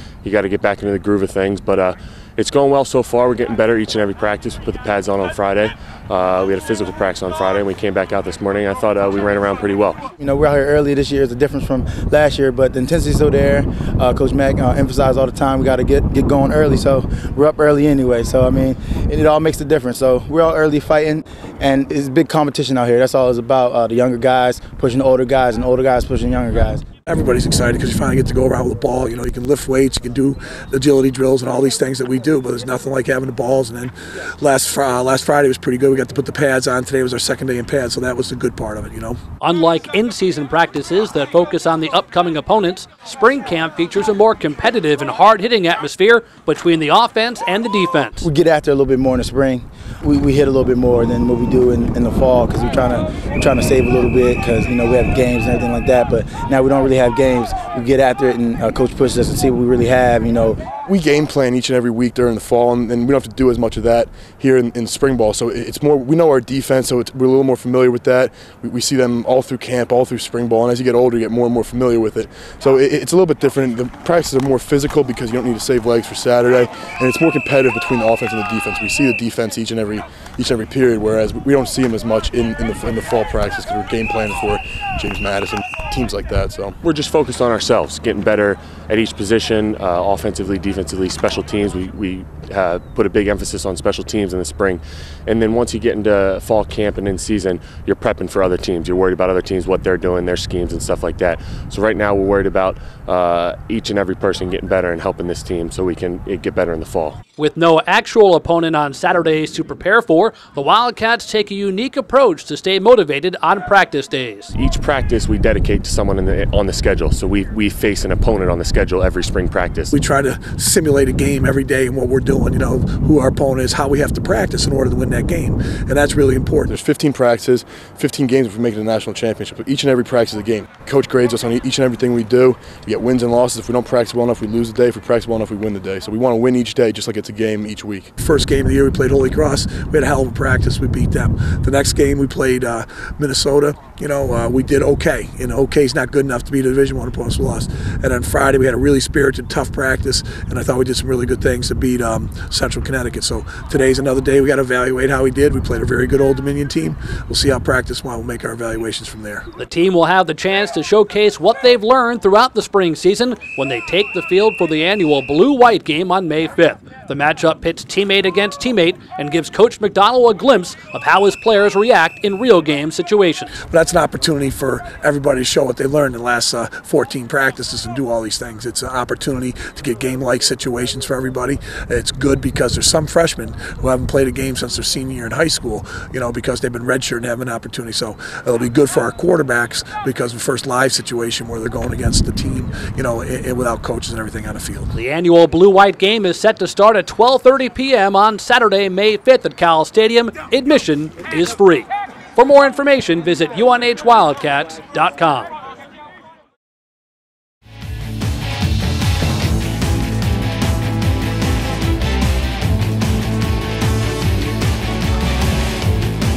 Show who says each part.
Speaker 1: You got to get back into the groove of things, but. Uh, it's going well so far. We're getting better each and every practice. We put the pads on on Friday. Uh, we had a physical practice on Friday, and we came back out this morning. I thought uh, we ran around pretty well.
Speaker 2: You know, we're out here early this year. It's a difference from last year, but the intensity's still there. Uh, Coach Mack uh, emphasized all the time we got to get get going early. So we're up early anyway. So I mean, it, it, all makes a difference. So we're all early fighting, and it's big competition out here. That's all it's about. Uh, the younger guys pushing the older guys, and older guys pushing younger guys
Speaker 3: everybody's excited because you finally get to go around with the ball. You know, you can lift weights, you can do agility drills and all these things that we do, but there's nothing like having the balls. And then last uh, last Friday was pretty good. We got to put the pads on. Today was our second day in pads, so that was the good part of it, you know.
Speaker 4: Unlike in-season practices that focus on the upcoming opponents, spring camp features a more competitive and hard-hitting atmosphere between the offense and the defense.
Speaker 2: We get after a little bit more in the spring. We, we hit a little bit more than what we do in, in the fall because we're trying to we're trying to save a little bit because you know we have games and everything like that. But now we don't really really have games, we get after it, and uh, coach pushes us to see what we really have. You know,
Speaker 5: we game plan each and every week during the fall, and, and we don't have to do as much of that here in, in spring ball. So it's more we know our defense, so we're a little more familiar with that. We, we, see them all through camp, all through spring ball, and as you get older, you get more and more familiar with it. So it, it's a little bit different. The practices are more physical because you don't need to save legs for Saturday, and it's more competitive between the offense and the defense. We see the defense each and every each and every period, whereas we don't see them as much in, in the in the fall practice because we're game planning for James Madison teams like that. So
Speaker 1: we're just focused on ourselves, getting better at each position, uh, offensively, defensively, special teams. We, we uh, put a big emphasis on special teams in the spring. And then once you get into fall camp and in season, you're prepping for other teams. You're worried about other teams, what they're doing, their schemes and stuff like that. So right now we're worried about uh, each and every person getting better and helping this team so we can get better in the fall.
Speaker 4: With no actual opponent on Saturdays to prepare for, the Wildcats take a unique approach to stay motivated on practice days.
Speaker 1: Each practice we dedicate to someone the, on the schedule. So we, we face an opponent on the schedule every spring practice.
Speaker 3: We try to simulate a game every day and what we're doing, you know, who our opponent is, how we have to practice in order to win that game. And that's really important.
Speaker 5: There's 15 practices, 15 games if we make it a national championship. But each and every practice is a game. Coach grades us on each and everything we do. We get wins and losses. If we don't practice well enough, we lose the day. If we practice well enough, we win the day. So we want to win each day just like it's a game each week.
Speaker 3: First game of the year, we played Holy Cross. We had a hell of a practice. We beat them. The next game, we played uh, Minnesota. You know, uh, we did okay. And okay is not good enough to beat a Division One opponent. We lost. And on Friday, we had a really spirited, tough practice, and I thought we did some really good things to beat um, Central Connecticut. So today's another day. We got to evaluate how we did. We played a very good Old Dominion team. We'll see how practice went. We'll make our evaluations from there.
Speaker 4: The team will have the chance to showcase what they've learned throughout the spring season when they take the field for the annual Blue-White game on May 5th. The matchup pits teammate against teammate and gives Coach McDonnell a glimpse of how his players react in real game situations.
Speaker 3: But that's an opportunity for everybody to show what they learned in the last uh, 14 practices and do all these things. It's an opportunity to get game-like situations for everybody. It's good because there's some freshmen who haven't played a game since their senior year in high school, you know, because they've been redshirt and have an opportunity. So it'll be good for our quarterbacks because the first live situation where they're going against the team, you know, without coaches and everything on the field.
Speaker 4: The annual Blue-White game is set to start at 12:30 p.m. on Saturday, May 5th at Cowell Stadium. Admission is free. For more information, visit UNHWildcats.com.